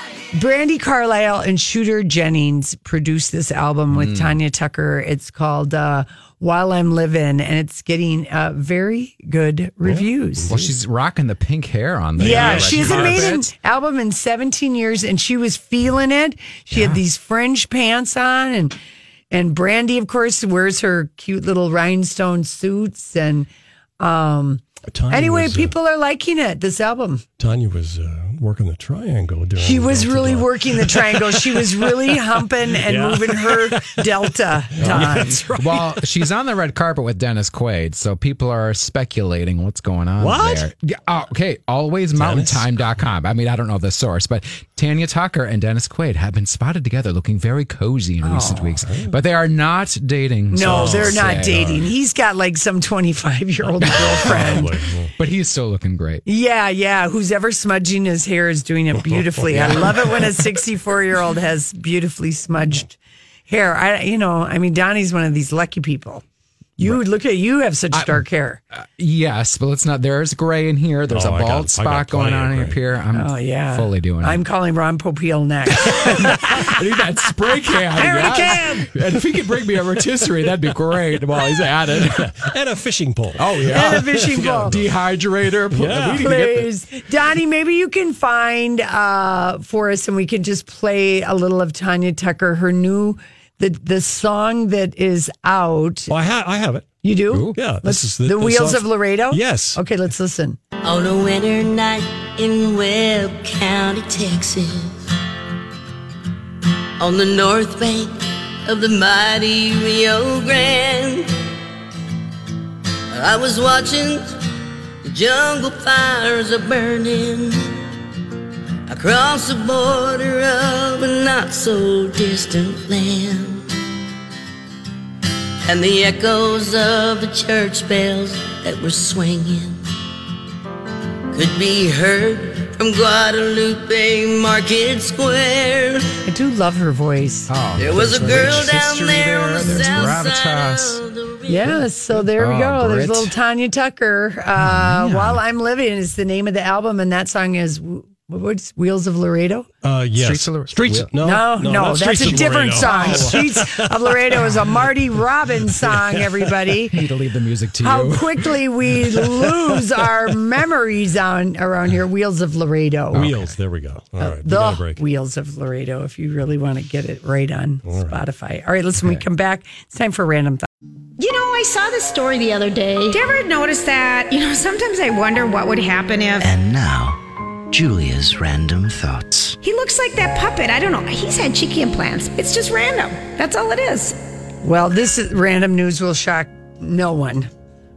Brandy Carlisle and Shooter Jennings produced this album with Tanya Tucker. It's called uh, While I'm Living, and it's getting uh, very good reviews. Well, she's rocking the pink hair on the Yeah, red she hasn't made an carpet. album in 17 years, and she was feeling it. She had these fringe pants on, and and Brandy, of course, wears her cute little rhinestone suits. And Tanya anyway, was, uh, people are liking it. This album. Tanya was uh, working the triangle. During She was Delta really Dawn. working the triangle. She was really humping and Yeah. moving her delta Don. Well, she's on the red carpet with Dennis Quaid, so people are speculating what's going on What? there. Yeah, oh, okay, alwaysmountaintime.com. I mean, I don't know the source, but Tanya Tucker and Dennis Quaid have been spotted together looking very cozy in recent weeks, but they are not dating. No, so they're to not say. dating. He's got like some 25 year old girlfriend. Probably. But he's still looking great. Yeah, yeah. Who's ever smudging his hair is doing it beautifully. I love it when a 64 year old has beautifully smudged hair. I, you know, I mean, Donnie's one of these lucky people. You look at you have such dark hair. Yes, but let's not. There's gray in here. There's Oh, I a got- bald I spot got plenty going on of up here. I'm Oh yeah, fully doing I'm it. calling Ron Popeil next. I need that spray can. I already yeah. And if he could bring me a rotisserie, that'd be great while he's at it. and a fishing pole. Oh, and yeah. a fishing pole. dehydrator. pl- Yeah. we need to get the- Please, Donnie, maybe you can find uh, for us, and we can just play a little of Tanya Tucker, her new the the song that is out. Oh, I, ha- I have it. You do? Yeah, this Let's- is the, the- the Wheels song- of Laredo. Yes. Okay, let's listen. On a winter night in Webb County, Texas, on the north bank of the mighty Rio Grande, I was watching the Jungle fires are burning across the border of a not so distant land. And the echoes of the church bells that were swinging could be heard from Guadalupe Market Square. I do love her voice. Oh, There was there's a girl rich down history there on the There's south gravitas. side of the river. Yes, so there we Oh, go. There's Brit. little Tanya Tucker. Uh, While I'm Living is the name of the album, and that song is w- what's Wheels of Laredo. Uh, yes. Streets of Lor- Streets. Will- Oh, No, No, no, not that's Streets a of different Laredo. Oh. song. Streets of Laredo is a Marty Robbins song. I Everybody, need to leave the music to how you. quickly we lose our memories on around here. Wheels of Laredo. Wheels. There we go. All right. we got a Uh, the break. Wheels of Laredo. If you really want to get it right on Spotify. All right, listen. When we come back, it's time for random thoughts. You know, I saw this story the other day. Did you ever notice that? You know, sometimes I wonder what would happen if And now, Julia's random thoughts. he looks like that puppet. I don't know. He's had cheeky implants. It's just random. That's all it is. Well, this is, random news will shock no one.